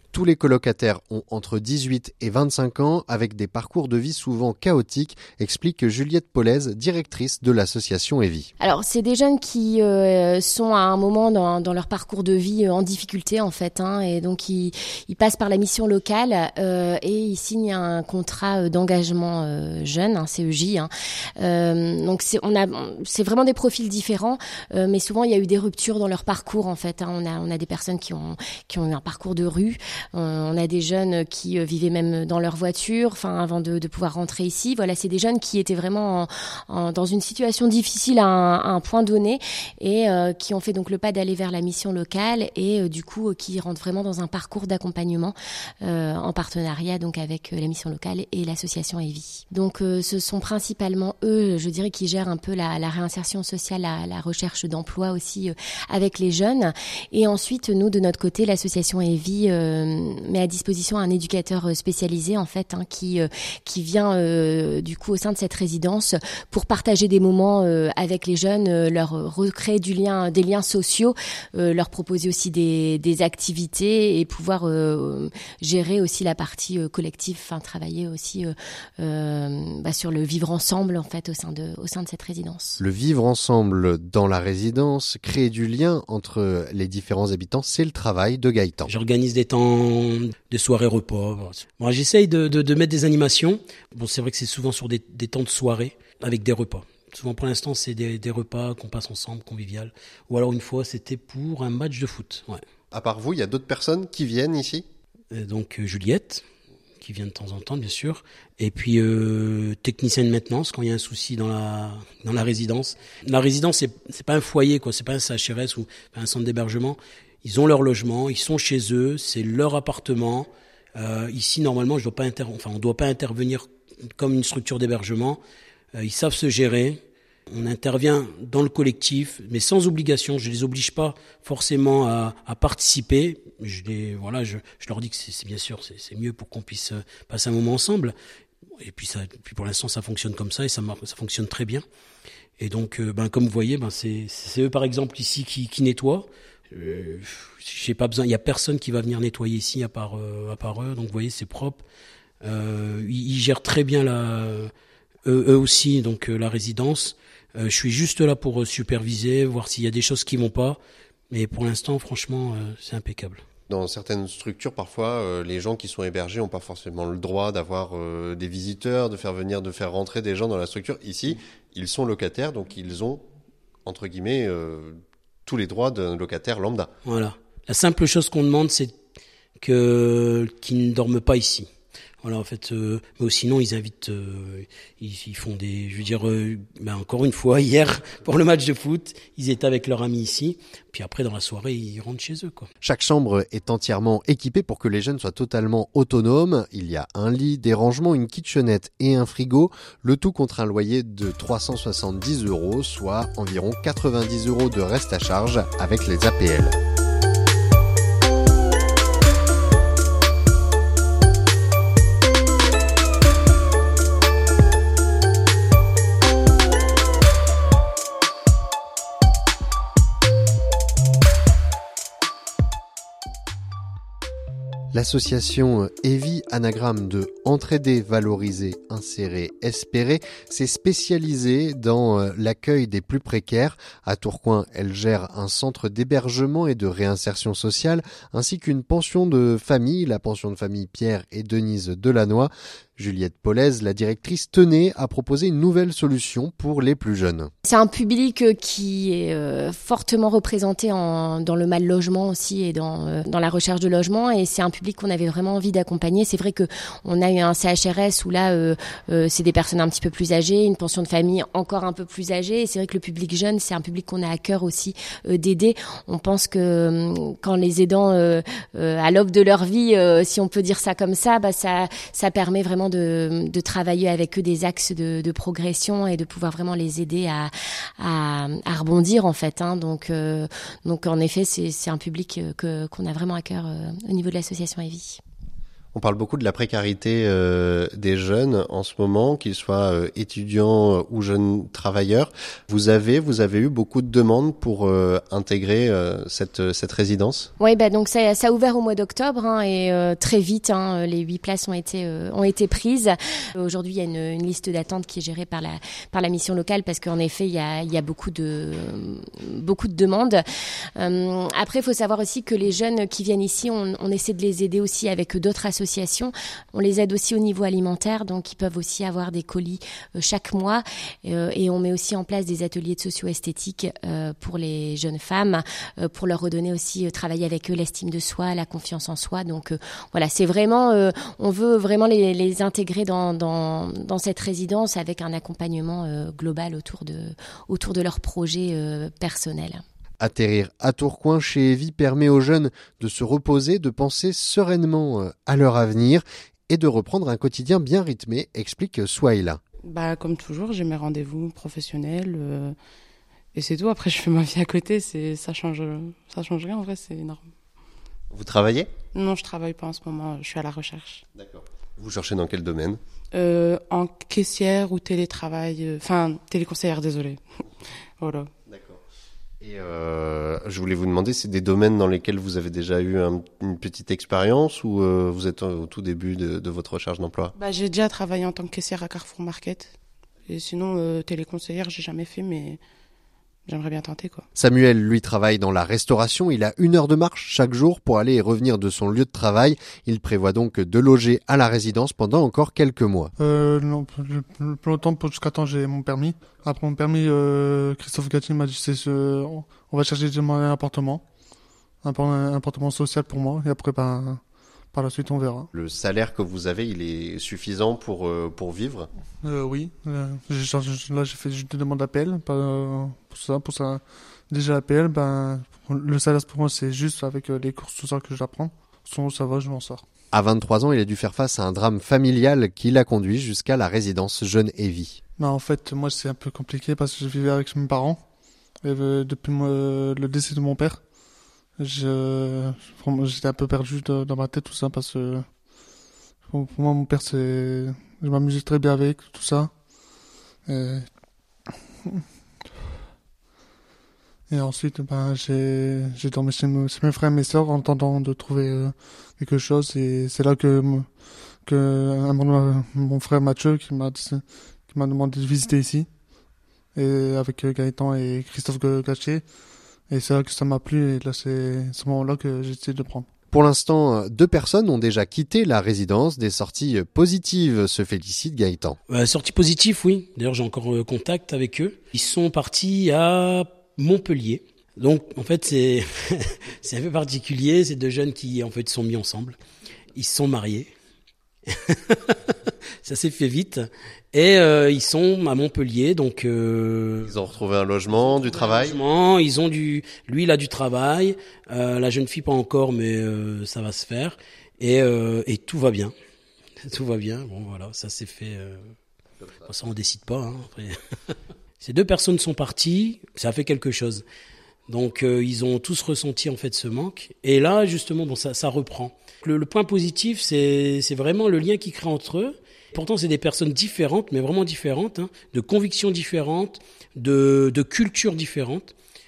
Tous les colocataires ont entre 18 et 25 ans avec des parcours de vie souvent chaotiques, explique Juliette Polaise, directrice de l'association EVI. Alors c'est des jeunes qui euh, sont à un moment dans, dans, leur parcours de vie euh, en difficulté en fait, hein, et donc ils, ils, passent par la mission locale euh, et ils signent un contrat euh, d'engagement euh, jeune, un CEJ. Hein. donc c'est on a c'est vraiment des profils différents, mais souvent il y a eu des ruptures dans leur parcours en fait. Hein. On a on a des personnes qui ont qui ont eu un parcours de rue. Euh, on a des jeunes qui euh, vivaient même dans leur voiture, enfin avant de, pouvoir rentrer ici. Voilà, c'est des jeunes qui étaient vraiment dans une situation difficile à un, point donné et euh, qui ont fait donc le pas d'aller vers la mission locale et du coup qui rentrent vraiment dans un parcours d'accompagnement en partenariat donc avec la mission locale et l'association EVI. Donc ce sont principalement eux, je dirais, qui gèrent un peu la, réinsertion sociale, la, la recherche d'emploi aussi avec les jeunes. Et ensuite, nous, de notre côté, l'association EVI met à disposition un éducateur euh, spécialisé en fait hein, qui euh, qui vient euh, du coup au sein de cette résidence pour partager des moments avec les jeunes, leur recréer du lien, des liens sociaux, leur proposer aussi des, des activités et pouvoir gérer aussi la partie collective, enfin travailler aussi bah, sur le vivre ensemble en fait au sein de au sein de cette résidence. Le vivre ensemble dans la résidence, créer du lien entre les différents habitants, c'est le travail de Gaëtan. J'organise des temps des soirées repas. Moi, j'essaye de, de, mettre des animations. Bon, c'est vrai que c'est souvent sur des, des, temps de soirée avec des repas. Souvent, pour l'instant, c'est des, des, repas qu'on passe ensemble, convivial. Ou alors, une fois, c'était pour un match de foot. Ouais. À part vous, il y a d'autres personnes qui viennent ici? Euh, Donc euh, Juliette, qui vient de temps en temps, bien sûr. Et puis euh, technicien de maintenance quand il y a un souci dans la dans la résidence. La résidence c'est c'est pas un foyer quoi, c'est pas un CHRS ou un centre d'hébergement. Ils ont leur logement, ils sont chez eux, c'est leur appartement. Euh, ici normalement, je dois pas inter enfin on doit pas intervenir comme une structure d'hébergement. Euh, ils savent se gérer. On intervient dans le collectif, mais sans obligation. Je les oblige pas forcément à, à participer. Je les, voilà, je, je leur dis que c'est bien sûr, c'est mieux pour qu'on puisse euh, passer un moment ensemble. Et puis ça, puis pour l'instant, ça fonctionne comme ça et ça, ça fonctionne très bien. Et donc, euh, ben comme vous voyez, ben c'est eux par exemple ici qui, qui nettoient. Euh, j'ai pas besoin, il y a personne qui va venir nettoyer ici à part euh, à part eux. Donc vous voyez, c'est propre. Euh, ils, gèrent très bien la, eux, eux aussi donc la résidence. Je suis juste là pour superviser, voir s'il y a des choses qui vont pas. Mais pour l'instant, franchement, c'est impeccable. Dans certaines structures, parfois, les gens qui sont hébergés n'ont pas forcément le droit d'avoir des visiteurs, de faire venir, de faire rentrer des gens dans la structure. Ici, ils sont locataires, donc ils ont, entre guillemets, tous les droits d'un locataire lambda. Voilà. La simple chose qu'on demande, c'est que qu'ils ne dorment pas ici. Voilà, en fait, euh, mais sinon ils invitent, euh, ils, font des, je veux dire, euh, ben encore une fois hier pour le match de foot, ils étaient avec leurs amis ici, puis après dans la soirée ils rentrent chez eux quoi. Chaque chambre est entièrement équipée pour que les jeunes soient totalement autonomes. Il y a un lit, des rangements, une kitchenette et un frigo, le tout contre un loyer de 370 euros, soit environ 90 euros de reste à charge avec les APL. L'association EVI, anagramme de entraider, valoriser, insérer, espérer, s'est spécialisée dans euh, l'accueil des plus précaires. À Tourcoing, elle gère un centre d'hébergement et de réinsertion sociale, ainsi qu'une pension de famille, la pension de famille Pierre et Denise Delannoy. Juliette Paulez, la directrice, tenait à proposer une nouvelle solution pour les plus jeunes. C'est un public euh, qui est euh, fortement représenté en, dans le mal logement aussi et dans, la recherche de logement et c'est un qu'on avait vraiment envie d'accompagner. C'est vrai que on a eu un CHRS où là euh, euh, c'est des personnes un petit peu plus âgées, une pension de famille encore un peu plus âgée et c'est vrai que le public jeune c'est un public qu'on a à cœur aussi euh, d'aider. On pense que hum, quand les aidants euh, euh, à l'aube de leur vie, euh, si on peut dire ça comme ça, bah ça ça permet vraiment de, de travailler avec eux des axes de, de progression et de pouvoir vraiment les aider à, à, à rebondir en fait. Hein. Donc, donc en effet, c'est un public que qu'on a vraiment à cœur au niveau de l'association Evie. On parle beaucoup de la précarité euh, des jeunes en ce moment, qu'ils soient euh, étudiants euh, ou jeunes travailleurs. Vous avez, vous avez eu beaucoup de demandes pour euh, intégrer euh, cette, cette résidence? Oui, bah donc ça, ça a ouvert au mois d'octobre hein, et très vite, hein, les huit places ont été ont été prises. Aujourd'hui, il y a une, une liste d'attente qui est gérée par la par la mission locale parce qu'en effet, il y a il y a beaucoup de beaucoup de demandes. Après, il faut savoir aussi que les jeunes qui viennent ici, on, on essaie de les aider aussi avec d'autres associations. On les aide aussi au niveau alimentaire, donc ils peuvent aussi avoir des colis euh, chaque mois euh, et on met aussi en place des ateliers de socio-esthétique euh, pour les jeunes femmes pour leur redonner aussi travailler avec eux l'estime de soi, la confiance en soi. Donc voilà, c'est vraiment, on veut vraiment les, intégrer dans, cette résidence avec un accompagnement global autour de, projets euh, personnels. Atterrir à Tourcoing chez Evie permet aux jeunes de se reposer, de penser sereinement euh, à leur avenir et de reprendre un quotidien bien rythmé, explique Swaila. Bah, comme toujours, j'ai mes rendez-vous professionnels. euh, et c'est tout. Après, je fais ma vie à côté. C'est, ça change, ça change rien. En vrai, c'est énorme. Vous travaillez? Non, je travaille pas en ce moment. Je suis à la recherche. D'accord. Vous cherchez dans quel domaine? Euh, en caissière ou télétravail. euh, Enfin, téléconseillère, désolé. voilà. D'accord. Et euh, je voulais vous demander, c'est des domaines dans lesquels vous avez déjà eu un- une petite expérience ou euh, vous êtes au tout début de, de votre recherche d'emploi? Bah, j'ai déjà travaillé en tant que caissière à Carrefour Market. Et sinon, euh, téléconseillère, j'ai jamais fait, mais j'aimerais bien tenter, quoi. Samuel, lui, travaille dans la restauration. Il a une heure de marche chaque jour pour aller et revenir de son lieu de travail. Il prévoit donc de loger à la résidence pendant encore quelques mois. Euh, non, plus, plus- longtemps, pour- jusqu'à temps j'ai mon permis. Après mon permis, euh, Christophe Gatti m'a dit c'est ce, on va chercher un appartement. un, un appartement social pour moi. Et après, ben, par la suite, on verra. Le salaire que vous avez, il est suffisant pour, euh, pour vivre? Euh, Oui. Euh, là, j'ai fait juste des demandes d'appel pour ça. Pour ça. Déjà, l'appel, ben, le salaire pour moi, c'est juste avec les courses, tout ça que j'apprends. Sinon, ça va, je m'en sors. À 23 ans, il a dû faire face à un drame familial qui l'a conduit jusqu'à la résidence Jeune Evie. Non, en fait, moi, c'est un peu compliqué parce que je vivais avec mes parents. Et depuis le décès de mon père, j'étais un peu perdu dans ma tête, tout ça, parce que pour moi, mon père, c'est. Je m'amusais très bien avec, tout ça. Et, ensuite, ben, j'ai, dormi chez, mes frères et mes sœurs en tentant de trouver euh, quelque chose. Et c'est là que, que moment, mon frère Mathieu qui m'a, demandé de visiter ici. Et avec Gaëtan et Christophe Gachet. Et c'est là que ça m'a plu et là c'est ce moment-là que j'ai décidé de prendre. Pour l'instant, deux personnes ont déjà quitté la résidence. Des sorties positives se félicite Gaëtan. Euh, sorties positives, oui. D'ailleurs, j'ai encore euh, contact avec eux. Ils sont partis à Montpellier. Donc, en fait, c'est c'est un peu particulier. C'est deux jeunes qui, en fait, sont mis ensemble. Ils se sont mariés. ça s'est fait vite. Et euh, ils sont à Montpellier, donc euh, ils ont retrouvé un logement, du travail. Logement, ils ont du, lui il a du travail, euh, la jeune fille pas encore, mais ça va se faire. Et, et tout va bien, tout va bien. Bon voilà, ça s'est fait. ça on décide pas. Hein. Ces deux personnes sont parties, ça a fait quelque chose. Donc ils ont tous ressenti en fait ce manque. Et là justement, bon ça, reprend. Le, point positif, c'est c'est vraiment le lien qui crée entre eux Pourtant, c'est des personnes différentes, mais vraiment différentes, hein, de convictions différentes, de, de cultures différentes.